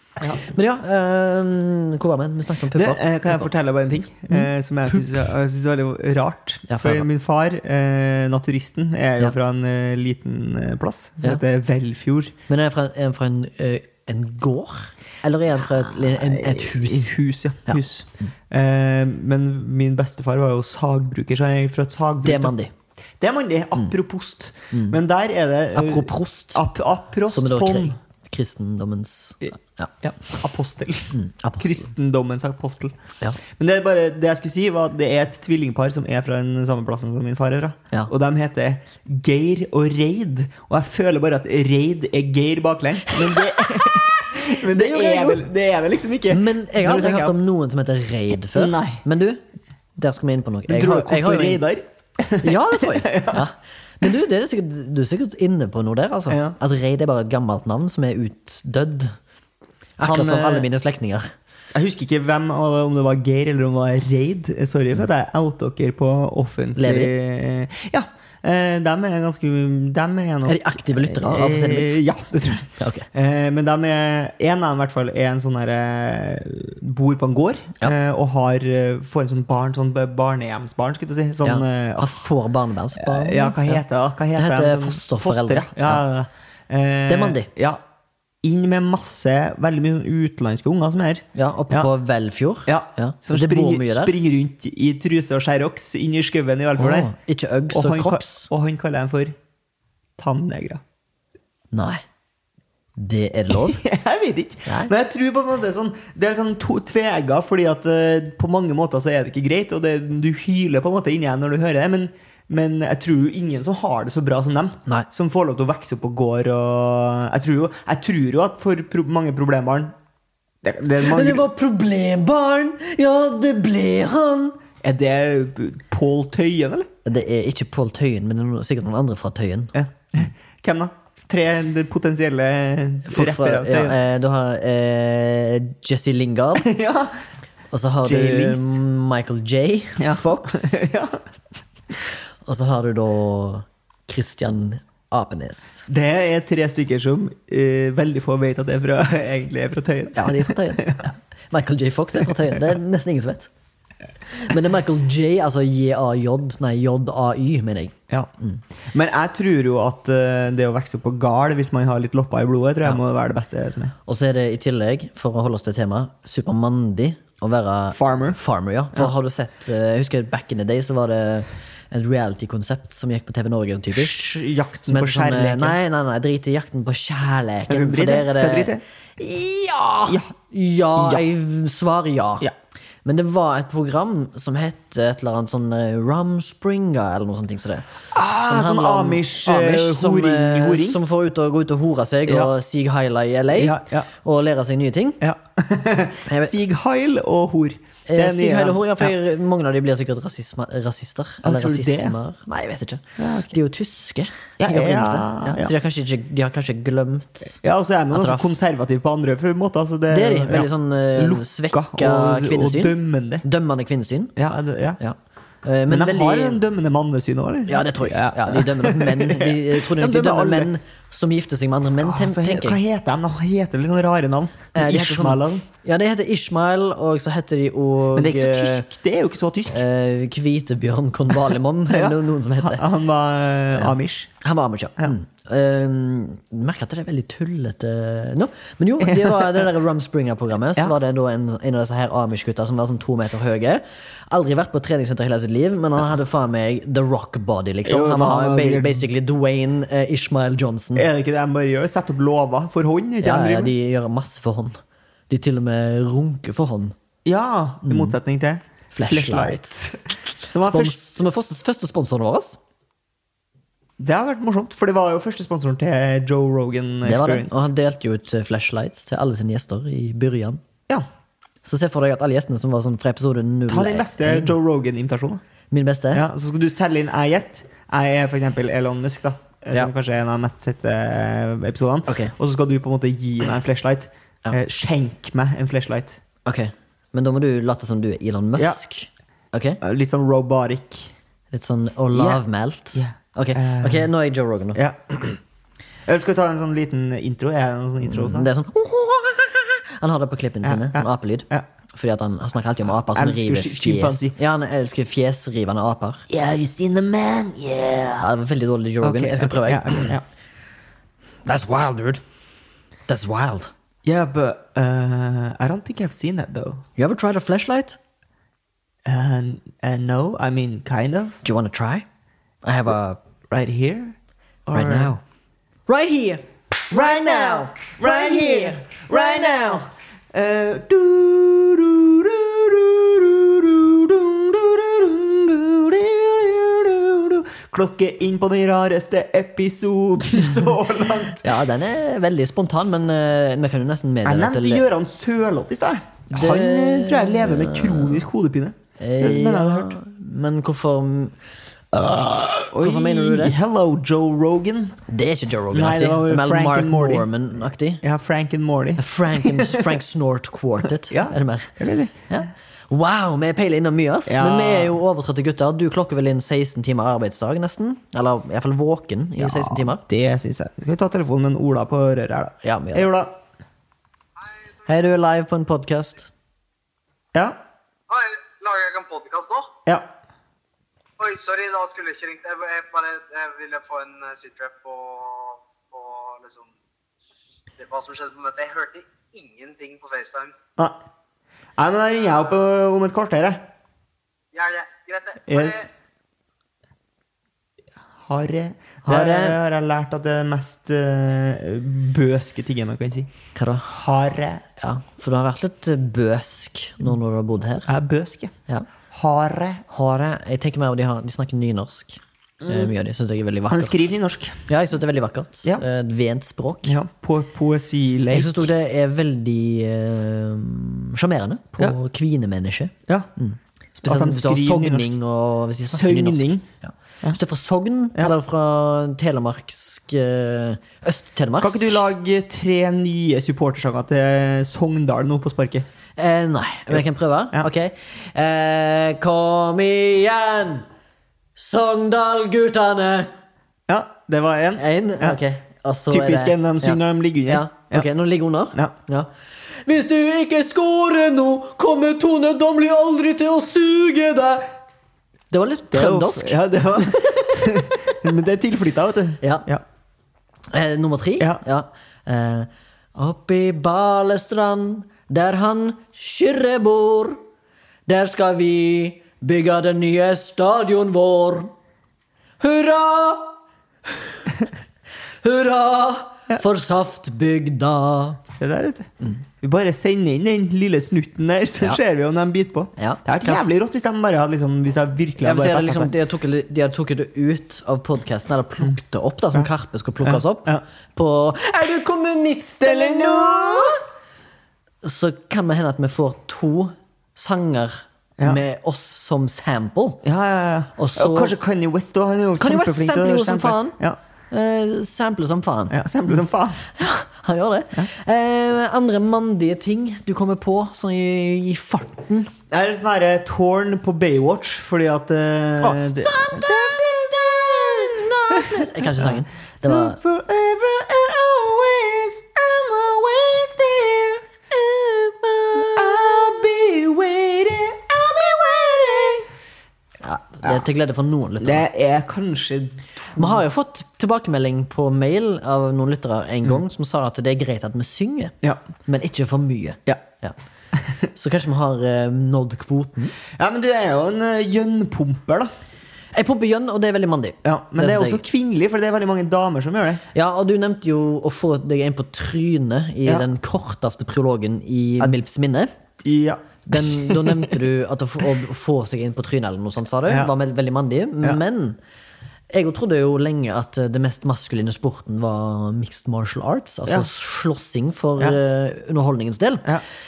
Men ja, eh, hvor var vi? Vi snakket om Du, pupper. eh, kan jeg fortelle bare en ting eh, som jeg syns er jeg synes er veldig rart? Mm. Ja, for For jeg- min far, eh, naturisten, er jo Ja. fra en eh, liten eh, plass som Ja. heter Velfjord. Men er han fra, er han fra en, eh, en gård? Eller er han fra et, en, et hus? I hus, ja. Ja. Mm. Hus. Eh, men min bestefar var jo sagbruker, så han er fra et sagbruk. Det er mandig. Mm. Det er mandig. Apropost. Men der er det eh, Aproprost, Ap aprost som er da pom. kri- kristendommens Ja. Ja, apostel. apostel. Kristendommens apostel. Ja. Men det, er bare, det jeg skulle si var at det er et tvillingpar som er fra den samme plassen som min far er fra. Ja. Og de heter Geir og Reid. Og jeg føler bare at Reid er Geir baklengs. Men det, men det, Det gjør jeg er, jo. vel, det er vel liksom ikke Men jeg har Når du aldri tenker hørt at- om noen som heter Reid før. Nei. Men du, der skal vi inn på noe. Jeg Dro har- dere jeg har opp for jo en- Reidar? Ja, det tror jeg. Ja. Men du, det er sikkert, du er sikkert inne på noe der, altså. Ja. At Reid er bare et gammelt navn som er utdødd. Han, Akkurat som eh, alle mine slektninger. Jeg husker ikke hvem, og om det var Geir eller om det var Reid. Sorry for at jeg outa dere på offentlig Ja. eh, Dem er ganske dem er, en av- Er de aktive lyttere av Offentlig Milf? Eh, Ja, det tror jeg. Ja, ok. Eh, Men dem er, en av dem i hvert fall er en sånn derre Bor på en gård Ja. eh, og har, eh, får en sånn barn, sånn barnehjemsbarn, skulle jeg til å si. Sånn, eh, Han får barnevernsbarn. ja, hva heter det? Hva heter heter den som- fosterforeldre. Foster, ja. Ja, ja, ja. Eh, Det er mandig. Ja. Inn med masse, veldig mye utenlandske unger som er her. Ja, oppe Ja. på Velfjord. Ja, Som Det bor springer, mye der. springer rundt i truse og skjerox inn i skauen i alle fall der. Åh, ikke Uggs Og og han, Crocs. ka- og han kaller dem for tannegre. Nei. Det er det lov? Jeg vet ikke. Nei. Men jeg tror på en måte sånn, det er sånn to tvega, fordi at eh, på mange måter så er det ikke greit, og det, du hyler på en måte inni deg når du hører det. Men, men jeg tror jo ingen som har det så bra som dem, Nei. som får lov til å vokse opp på gård og Jeg tror jo, jeg tror jo at for pro mange problembarn det, det er, Men det mange, var problembarn! Ja, det ble han! er det Pål Tøyen, eller? Det er ikke Pål Tøyen, men det er no- sikkert noen andre fra Tøyen. Ja. Hvem da? Tre potensielle Folk fra, rappere av ja, Tøyen? eh, du har eh, Jesse Lingard, Ja. og så har Jay du Lings. Michael J. Fox, ja. og så har du da Christian Apenes. Det er tre stykker som eh, veldig få vet at det er fra, egentlig er fra Tøyen. Ja, de er fra Tøyen. Ja. Michael J. Fox er fra Tøyen. Det er nesten ingen som vet. Men det er Michael J, altså JAJ, nei JAY, mener jeg. Ja. Mm. Men jeg tror jo at eh, det å vokse opp på gard hvis man har litt lopper i blodet, tror jeg må være det beste som er. Og så er det i tillegg, for å holde oss til temaet, supermandig å være Farmer. farmer ja. For har du sett eh, Jeg husker back in the day så var det et reality-konsept som gikk på TV Norge. typisk Sj- Jakten Som på heter sånn, eh, kjærligheten. Nei, nei, nei, drit i jakten på kjærleiken. Skal vi drite? Skal vi drite? Ja! ja! Ja. jeg svarer ja. Ja. Men det var et program som het et eller annet sånn eh, Rumspringa, eller noe sånt. ting som det. Ah, sånn handler om Amish, eh, som, eh, horing- horing. Som får ut og, gå ut og hore seg Ja. og sig heila i LA. Ja, ja. Og lære seg nye ting. Ja. Jeg vet- Sig Heil og hor. Det Eh, er Sig nye- heil og hore, ja, for ja. jeg- Mange av de blir sikkert rasisma, rasister. Eller tror du det? rasismer. Nei, jeg vet ikke. Ja, ok. De er jo tyske. Ja, i opprinnelse. ja, ja. Så de har kanskje, ikke, de har kanskje glemt Ja, og så er Jeg man ganske traff- konservativ på andre f- måter. Så altså, det, Det er de. Veldig ja. sånn eh, Lukka svekka og- kvinnesyn. Og dømmende. Dømmende kvinnesyn. Ja, det, ja. Ja. Eh, Men, men, de veldig har en dømmende mannesyn òg, eller? Ja, det tror jeg. Ja. Ja, de dømmer nok menn. De, jeg tror Ja, nok de men dømmer dømmer alle. menn som gifter seg med andre menn, Ah, ten- så he- tenker hva jeg. heter de? Hva heter de? Litt sånne rare navn. Eh, de heter sånn- Ishmael og sånn. Ja, det heter Ishmael, og så heter de og Men det er ikke så tysk. Det er jo ikke så tysk. eh, Kvitebjørn Konvalimon, eller noe- noen som heter. Han- Han var eh, amish. Han var amatør. Mm. Um, Merker at det er veldig tullete nå. Men jo, det var det der Rumspringer-programmet. Så Ja. var det da en, en av disse her Amish-gutta som var sånn to meter høye. Aldri vært på treningssenter i hele sitt liv, men han hadde faen meg the rock body, liksom. Jo, han men var han var ba- sikkert- basically Dwayne eh, Ishmael Johnson. Er det ikke det de bare gjør? Sette opp lover for hånd? Ikke Ja, de ja, driver med? de gjør masse for hånd. De til og med runker for hånd. ja, i motsetning til Mm. Flashlight. Som var Spons, først, som er første, første sponsoren vår. det har vært morsomt, for det var jo første sponsoren til Joe Rogan Det var det. Experience. Og han delte jo ut eh, flashlights til alle sine gjester i byrjan. Ja, Så se for deg at alle gjestene som var sånn fra episode 0 Ta den beste Joe Rogan-invitasjonen. da. Min beste? Ja, så skal du selge inn ei gjest. Jeg er for eksempel Elon Musk, da. eh, Som Ja. kanskje er en av de mest sette eh, episodene. Ok. Og så skal du på en måte gi meg en flashlight. Ja. Eh, Skjenk meg en flashlight. Ok, men da må du late som du er Elon Musk. Ok, Eh, Litt sånn robotic. Litt sånn og lavmælt. Yeah. Ok, Eh. ok, nå er jeg Joe Rogan. nå. Ja. Eller skal vi ta en sånn liten intro? Er det noen sånn intro? da? Det er sånn Han har det på klippene sine, ja. sånn apelyd. Ja. Fordi at han, han snakker alltid om aper som Elsker river sky- fjes. sjimpansi. Ja, han elsker fjesrivende aper. Yeah, have you seen the man? Yeah. Ja, det var veldig dårlig Joe Rogan. Jeg skal prøve. Yeah, jeg. That's wild, dude. That's wild. but uh, I don't think I've seen that though. You ever tried a flashlight? Uh, uh, no, I mean, kind of. Do you want to try? I have a Right here? Or- right now. Right here. Right now! Right here! Right now! Uh, do, do, do, do, do, do, dum, do, do, dum, do, do, do, do, do. Klokke inn på den rareste episoden så langt. Ja, den er veldig spontan, men eh, vi kan jo nesten Jeg meddele nevnte Gøran Sørloth i stad. Han eh, tror jeg Eh, lever med kronisk hodepine. Det mener jeg har hørt. Men hvorfor Hvorfor mener du det? Hello, Joe Rogan. Det er ikke Joe Nei, det Rogan-aktig. var Det er mer Frank Mark and Morty. Norman-aktig. Ja, Frank and Morty. Frank, and, Frank Snort Quartet. Ja. Er det mer? Jeg vet ikke. Ja. Wow, vi peiler innom mye, ass. Ja. Men vi er jo overtrøtte gutter. Du klokker vel inn 16 timer arbeidsdag, nesten? Eller iallfall våken i 16 timer. Det syns jeg. Skal vi ta telefonen med en Ola på røret her, da? Ja, vi gjør Hei, det. Ola. Hei, du er live på en podkast. Ja? Hei, lager jeg en podcast nå? Ja. Oi, sorry, da skulle jeg ikke ringt. Jeg, jeg bare jeg ville få en eh, sitrep på, på liksom det, hva som skjedde på møtet. Jeg hørte ingenting på FaceTime. Nei. Nei, men da ringer jeg opp ø, om et kvarter, jeg. Gjerne. Greit, det. Bare- Yes. Har jeg, Har det jeg- har jeg lært at det er mest ø, bøske tingen man kan si. Hva da? Har jeg Ja, for du har vært litt eh, bøsk nå når du har bodd her. Jeg er bøsk, jeg. Ja. Har jeg Har jeg, jeg tenker mer av de, har, de snakker nynorsk. Eh, Mm. Mye av de syns jeg er veldig Han vakkert. skriver i norsk. Ja, jeg synes det er veldig vakkert. Ja. Eh, Et vent språk. Ja, på Jeg poesileik. syns det er veldig eh, sjarmerende på Ja. kvinemennesket. Ja. Spesielt At de hvis du har skriver sogning og hvis de snakker Søgning. nynorsk. Ja. Hvis du er fra Sogn eller fra telemarksk eh, Øst-Telemark Kan ikke du lage tre nye supportersanger til Sogndal nå på sparket? Eh, nei, men jeg kan prøve. Ja. Ok. Eh, kom igjen, Sogndal-guttene! Ja, det var én. Én? Ja. Ok. Og så er Typisk det- en de synger når de ligger under. Ja. Ok, nå ligger hun under? Ja. Hvis du ikke scorer nå, kommer Tone Damli aldri til å suge deg! Det var litt Det er jo- trøndersk. Ja, det var Men det er tilflytta, vet du. Ja. Ja. Eh, nummer tre? Ja. Eh, Oppi Balestrand, der han Kyrre bor, der skal vi bygge den nye stadion vår. Hurra! Hurra for Saftbygda. Se der, vet du. Vi bare sender inn den lille snutten der, så Ja. ser vi om de biter på. Ja. Det hadde vært jævlig rått hvis de bare hadde liksom, Hvis de virkelig Jeg hadde vil si bare det altså. festet liksom, seg. de har tatt- de har tatt det ut av podkasten, eller plukket det opp, da, som Karpe skulle plukkes opp, Ja. på Er du kommunist eller noe?! Så kan det hende at vi får to sanger Ja. med oss som sample. Ja, ja, ja. Og så- Og kanskje Kanye West òg. Han er jo Kanye West kjempeflink sampler jo som sample. faen. Ja. Eh, sample som faen. ja, sample som faen. Han gjør det. Eh, andre mandige ting du kommer på sånn i, i farten? Det er sånn herre tårn på Baywatch, fordi at eh, Å, det- Jeg kan ikke sangen. Det var Forever and always, I'm always there. I'll be waiting, I'll be waiting. ja, det er til glede for noen lyttere. Det er kanskje Vi har jo fått tilbakemelding på mail av noen lyttere en gang Mm. som sa at det er greit at vi synger, Ja. men ikke for mye. Ja, Ja. Så kanskje vi har eh, nådd kvoten. ja men du er jo en eh, gjønnpumper, da. Jeg pumper gjønn, og det er veldig mandig. Ja, men det er synes også jeg. kvinnelig, for det er veldig mange damer som gjør det. Ja, og du nevnte jo å få deg inn på trynet i Ja. den korteste prologen i Milfs minne. Ja. Den, da nevnte du at å få, å få seg inn på trynet eller noe sånt, sa du, Ja. var veld- veldig mandig. Ja. Men jeg jo trodde jo lenge at eh, det mest maskuline sporten var mixed martial arts. Altså Ja. slåssing for Ja. eh, underholdningens del. Ja.